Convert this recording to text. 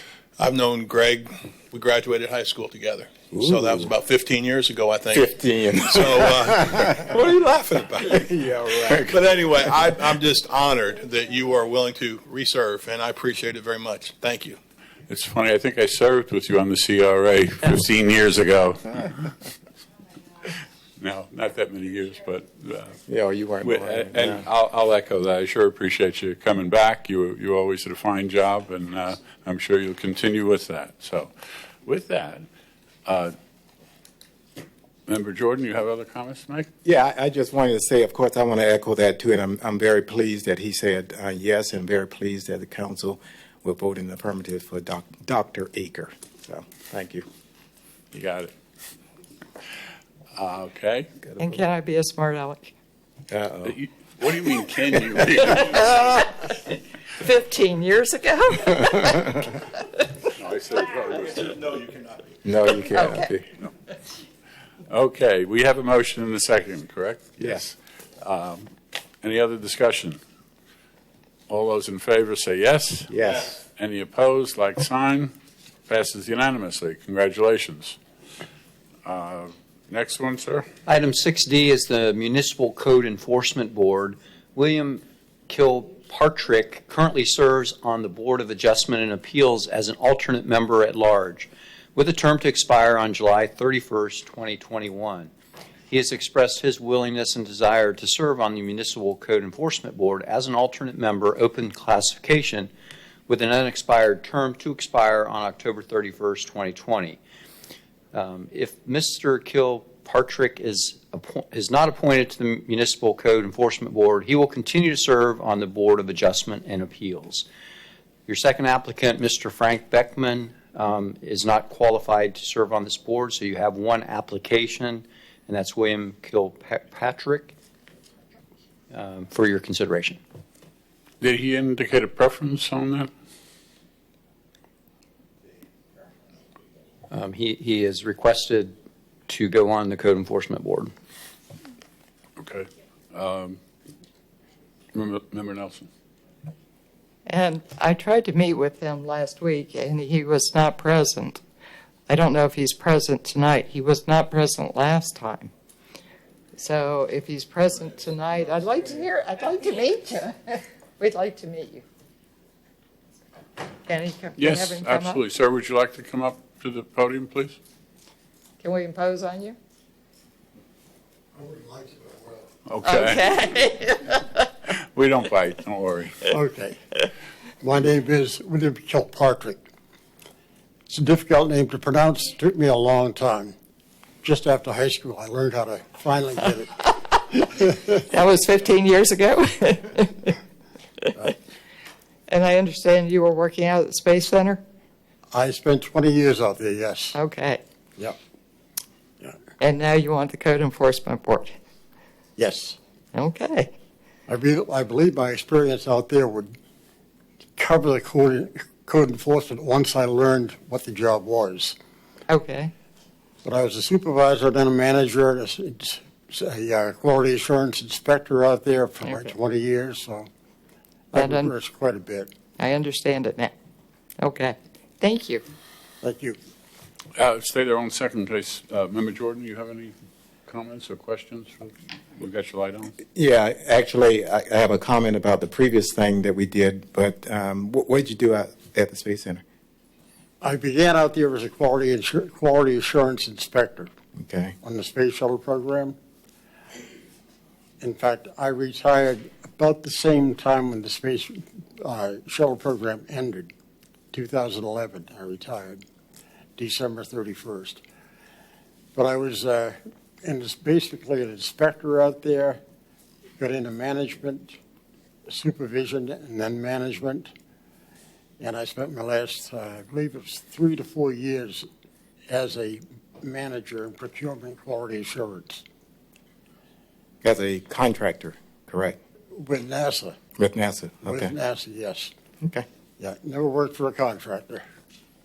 I've known Greg, we graduated high school together. So that was about 15 years ago, I think. 15. So, uh, what are you laughing about? Yeah, right. but anyway, I, I'm just honored that you are willing to reserve, and I appreciate it very much. Thank you. It's funny, I think I served with you on the CRA 15 years ago. No, not that many years, but, uh, Yeah, you weren't. we- lying, and yeah. I'll I'll echo that. I sure appreciate you coming back. You you always did a fine job, and uh, I'm sure you'll continue with that. So with that, uh, Member Jordan, you have other comments to make? Yeah, I, I just wanted to say, of course, I want to echo that too, and I'm, I'm very pleased that he said uh, yes, and very pleased that the council will vote in the affirmative for doc, Dr. Aker. So, thank you. You got it. Uh, Okay. And can I be a smart aleck? Uh-oh. You- What do you mean, can you? No, 15 years ago? I said probably was- No, you cannot. No, you can't. Okay. Okay, we have a motion and a second, correct? Yes. Um, Any other discussion? All those in favor say yes. Yes. Any opposed, like sign. Passes unanimously. Congratulations. Uh, Next one, sir? Item 6D is the Municipal Code Enforcement Board. William Kilpatrick currently serves on the Board of Adjustment and Appeals as an alternate member at large, with a term to expire on July 31st, 2021. He has expressed his willingness and desire to serve on the Municipal Code Enforcement Board as an alternate member, open classification, with an unexpired term to expire on October 31st, 2020. Um, If Mr. Kilpatrick is, appo- is not appointed to the Municipal Code Enforcement Board, he will continue to serve on the Board of Adjustment and Appeals. Your second applicant, Mr. Frank Beckman, um, is not qualified to serve on this board, so you have one application, and that's William Kilpatrick, um, for your consideration. Did he indicate a preference on that? Um, He, he is requested to go on the Code Enforcement Board. Okay. Um, Member Member Nelson? And I tried to meet with him last week, and he was not present. I don't know if he's present tonight. He was not present last time. So if he's present tonight, I'd like to hear, I'd like to meet you. We'd like to meet you. Can he come? can we have Yes, him come up? absolutely. Sir, would you like to come up to the podium, please? Can we impose on you? Okay. We don't bite, don't worry. Okay. My name is William Kilpatrick. It's a difficult name to pronounce. It took me a long time. Just after high school, I learned how to finally get it. That was 15 years ago. And I understand you were working out at the Space Center? I spent 20 years out there, yes. Okay. Yep. And now you want the Code Enforcement Board? Yes. Okay. I be- I believe my experience out there would cover the code code enforcement once I learned what the job was. Okay. But I was a supervisor, then a manager, and a s- s- a uh, quality assurance inspector out there for like Okay. 20 years, so Well I've done. reversed quite a bit. I understand it now. Okay. Thank you. Thank you. Uh, Stay there on second place. Uh, Member Jordan, you have any comments or questions? We've got your light on. Yeah, actually, I, I have a comment about the previous thing that we did, but um, what, what did you do out at the Space Center? I began out there as a quality, insur- quality assurance inspector Okay. on the space shuttle program. In fact, I retired about the same time when the space uh, shuttle program ended, 2011. I retired December 31st. But I was, uh, and it's basically an inspector out there, got into management, supervision, and then management. And I spent my last, uh, I believe it was three to four years as a manager in procurement quality assurance As a contractor, correct? with NASA. With NASA. With Okay. NASA, yes. Okay. Yeah, never worked for a contractor.